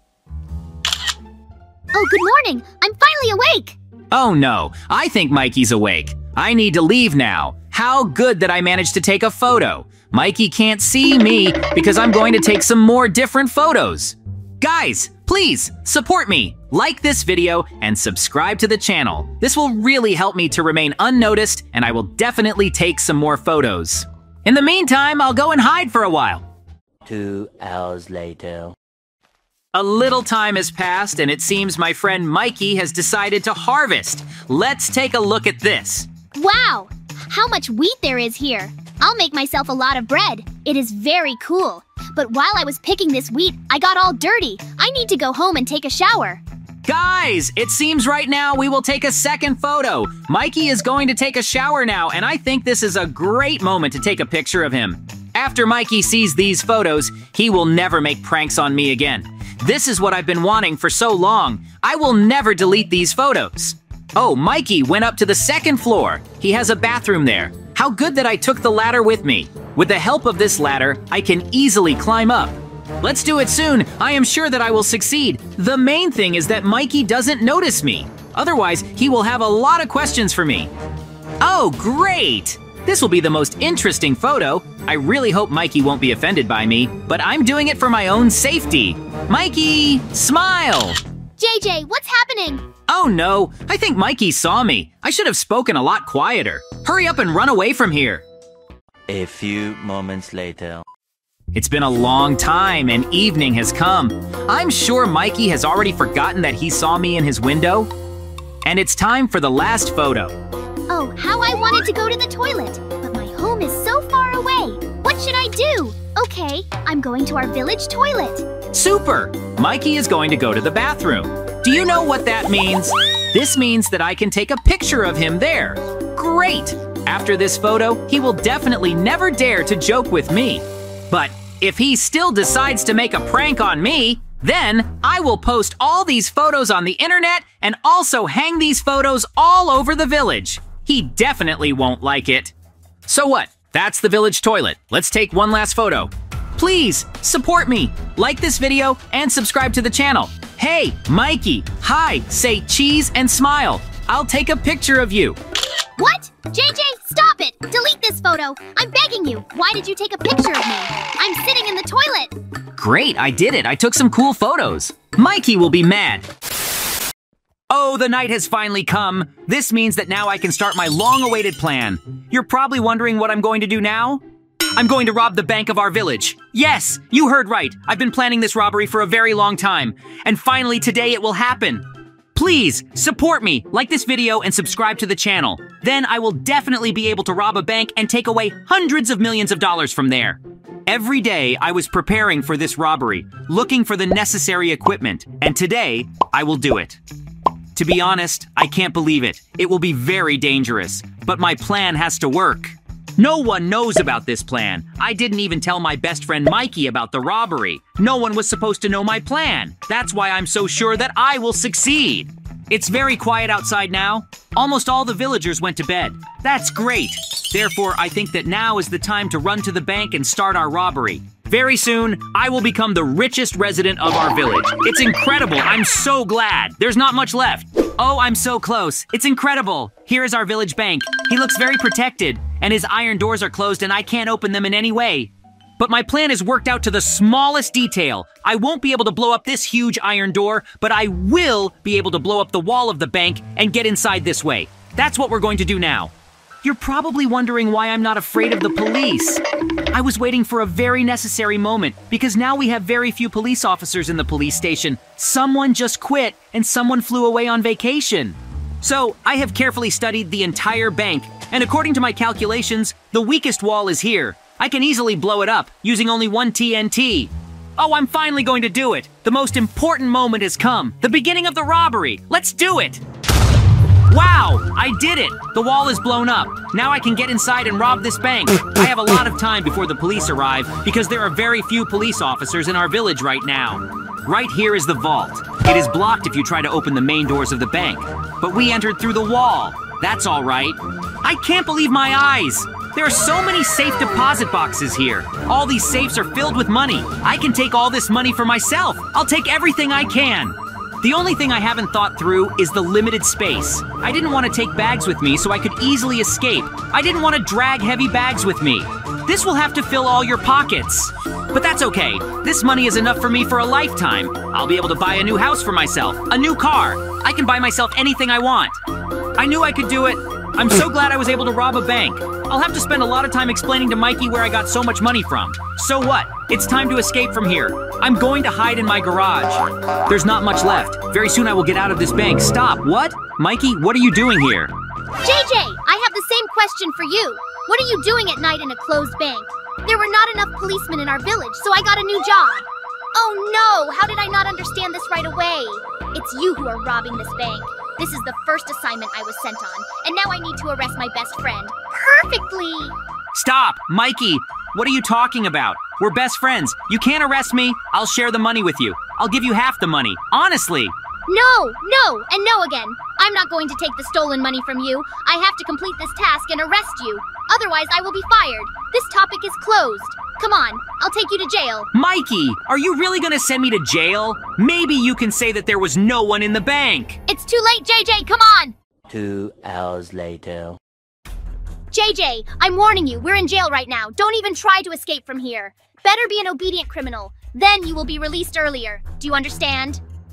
Oh, good morning! I'm finally awake! Oh no, I think Mikey's awake. I need to leave now. How good that I managed to take a photo. Mikey can't see me because I'm going to take some more different photos. Guys, please support me. Like this video and subscribe to the channel. This will really help me to remain unnoticed and I will definitely take some more photos. In the meantime, I'll go and hide for a while. Two hours later. A little time has passed and it seems my friend Mikey has decided to harvest. Let's take a look at this. Wow! How much wheat there is here! I'll make myself a lot of bread. It is very cool. But while I was picking this wheat, I got all dirty. I need to go home and take a shower. Guys, it seems right now we will take a second photo. Mikey is going to take a shower now, and I think this is a great moment to take a picture of him. After Mikey sees these photos, he will never make pranks on me again. This is what I've been wanting for so long. I will never delete these photos. Oh, Mikey went up to the second floor. He has a bathroom there. How good that I took the ladder with me. With the help of this ladder, I can easily climb up. Let's do it soon. I am sure that I will succeed. The main thing is that Mikey doesn't notice me. Otherwise, he will have a lot of questions for me. Oh, great! This will be the most interesting photo. I really hope Mikey won't be offended by me, but I'm doing it for my own safety. Mikey, smile! JJ, what's happening? Oh no, I think Mikey saw me. I should have spoken a lot quieter. Hurry up and run away from here. A few moments later. It's been a long time and evening has come. I'm sure Mikey has already forgotten that he saw me in his window. And it's time for the last photo. Oh, how I wanted to go to the toilet, but my home is so far away. What should I do? Okay, I'm going to our village toilet. Super! Mikey is going to go to the bathroom. Do you know what that means? This means that I can take a picture of him there. Great! After this photo, he will definitely never dare to joke with me. But if he still decides to make a prank on me, then I will post all these photos on the internet and also hang these photos all over the village. He definitely won't like it. So what? That's the village toilet. Let's take one last photo. Please support me. Like this video and subscribe to the channel. Hey, Mikey, hi, say cheese and smile. I'll take a picture of you. What? JJ, stop it! Delete this photo! I'm begging you! Why did you take a picture of me? I'm sitting in the toilet! Great, I did it. I took some cool photos. Mikey will be mad. Oh, the night has finally come. This means that now I can start my long-awaited plan. You're probably wondering what I'm going to do now? I'm going to rob the bank of our village. Yes, you heard right. I've been planning this robbery for a very long time. And finally, today it will happen. Please, support me, like this video, and subscribe to the channel. Then I will definitely be able to rob a bank and take away hundreds of millions of dollars from there. Every day, I was preparing for this robbery, looking for the necessary equipment, and today, I will do it. To be honest, I can't believe it. It will be very dangerous, but my plan has to work. No one knows about this plan. I didn't even tell my best friend Mikey about the robbery. No one was supposed to know my plan. That's why I'm so sure that I will succeed. It's very quiet outside now. Almost all the villagers went to bed. That's great. Therefore, I think that now is the time to run to the bank and start our robbery. Very soon, I will become the richest resident of our village. It's incredible. I'm so glad. There's not much left. Oh, I'm so close. It's incredible. Here is our village bank. He looks very protected, and his iron doors are closed and I can't open them in any way. But my plan is worked out to the smallest detail. I won't be able to blow up this huge iron door, but I will be able to blow up the wall of the bank and get inside this way. That's what we're going to do now. You're probably wondering why I'm not afraid of the police. I was waiting for a very necessary moment because now we have very few police officers in the police station. Someone just quit and someone flew away on vacation. So, I have carefully studied the entire bank, and according to my calculations, the weakest wall is here. I can easily blow it up using only one TNT. Oh, I'm finally going to do it. The most important moment has come. The beginning of the robbery. Let's do it. Wow, I did it. The wall is blown up. Now I can get inside and rob this bank. I have a lot of time before the police arrive because there are very few police officers in our village right now. Right here is the vault. It is blocked if you try to open the main doors of the bank. But we entered through the wall. That's all right. I can't believe my eyes. There are so many safe deposit boxes here. All these safes are filled with money. I can take all this money for myself. I'll take everything I can. The only thing I haven't thought through is the limited space. I didn't want to take bags with me so I could easily escape. I didn't want to drag heavy bags with me. This will have to fill all your pockets. But that's okay. This money is enough for me for a lifetime. I'll be able to buy a new house for myself, a new car. I can buy myself anything I want. I knew I could do it. I'm so glad I was able to rob a bank. I'll have to spend a lot of time explaining to Mikey where I got so much money from. So what? It's time to escape from here. I'm going to hide in my garage. There's not much left. Very soon I will get out of this bank. Stop. What? Mikey, what are you doing here? JJ, I have the same question for you. What are you doing at night in a closed bank? There were not enough policemen in our village, so I got a new job. Oh no! How did I not understand this right away? It's you who are robbing this bank. This is the first assignment I was sent on, and now I need to arrest my best friend. Perfectly! Stop! Mikey! What are you talking about? We're best friends. You can't arrest me. I'll share the money with you. I'll give you half the money. Honestly. No, no, and no again. I'm not going to take the stolen money from you. I have to complete this task and arrest you. Otherwise, I will be fired. This topic is closed. Come on, I'll take you to jail. Mikey, are you really gonna send me to jail? Maybe you can say that there was no one in the bank. It's too late, JJ, come on! Two hours later. JJ, I'm warning you, we're in jail right now. Don't even try to escape from here. Better be an obedient criminal. Then you will be released earlier. Do you understand?